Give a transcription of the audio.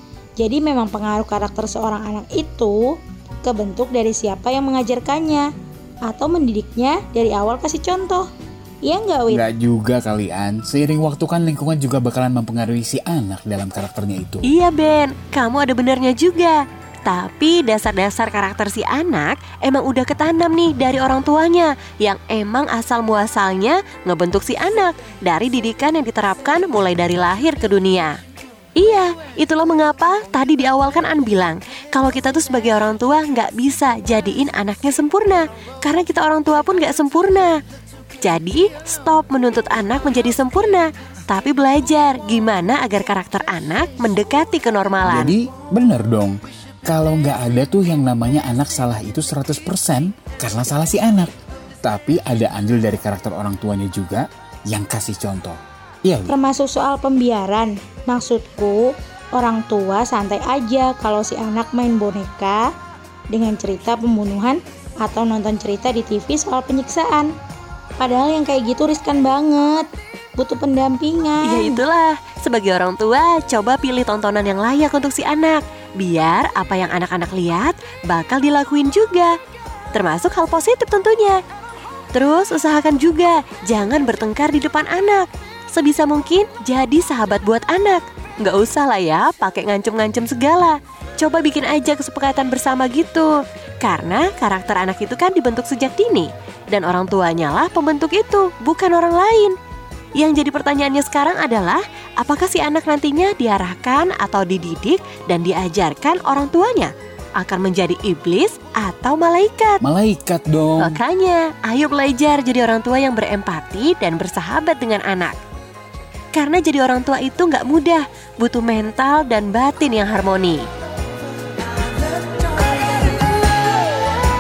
Jadi memang pengaruh karakter seorang anak itu kebentuk dari siapa yang mengajarkannya atau mendidiknya dari awal kasih contoh. Iya nggak Wit? Nggak juga kalian. Seiring waktu kan lingkungan juga bakalan mempengaruhi si anak dalam karakternya itu. Iya Ben, kamu ada benernya juga. Tapi dasar-dasar karakter si anak emang udah ketanam nih dari orang tuanya yang emang asal muasalnya ngebentuk si anak dari didikan yang diterapkan mulai dari lahir ke dunia. Iya, itulah mengapa tadi di awal kan An bilang kalau kita tuh sebagai orang tua nggak bisa jadiin anaknya sempurna karena kita orang tua pun nggak sempurna. Jadi stop menuntut anak menjadi sempurna, tapi belajar gimana agar karakter anak mendekati kenormalan. Jadi bener dong. Kalau nggak ada tuh yang namanya anak salah itu 100% karena salah si anak. Tapi ada andil dari karakter orang tuanya juga yang kasih contoh. Iya? Termasuk soal pembiaran. Maksudku, orang tua santai aja kalau si anak main boneka dengan cerita pembunuhan atau nonton cerita di TV soal penyiksaan. Padahal yang kayak gitu riskan banget. Butuh pendampingan. Ya itulah, sebagai orang tua coba pilih tontonan yang layak untuk si anak. Biar apa yang anak-anak lihat bakal dilakuin juga. Termasuk hal positif tentunya. Terus usahakan juga jangan bertengkar di depan anak. Sebisa mungkin jadi sahabat buat anak. Nggak usah lah ya pakai ngancem-ngancem segala. Coba bikin aja kesepakatan bersama gitu. Karena karakter anak itu kan dibentuk sejak dini. Dan orang tuanya lah pembentuk itu, bukan orang lain. Yang jadi pertanyaannya sekarang adalah, apakah si anak nantinya diarahkan atau dididik dan diajarkan orang tuanya? Akan menjadi iblis atau malaikat? Malaikat dong. Makanya, ayo belajar jadi orang tua yang berempati dan bersahabat dengan anak. Karena jadi orang tua itu nggak mudah, butuh mental dan batin yang harmoni.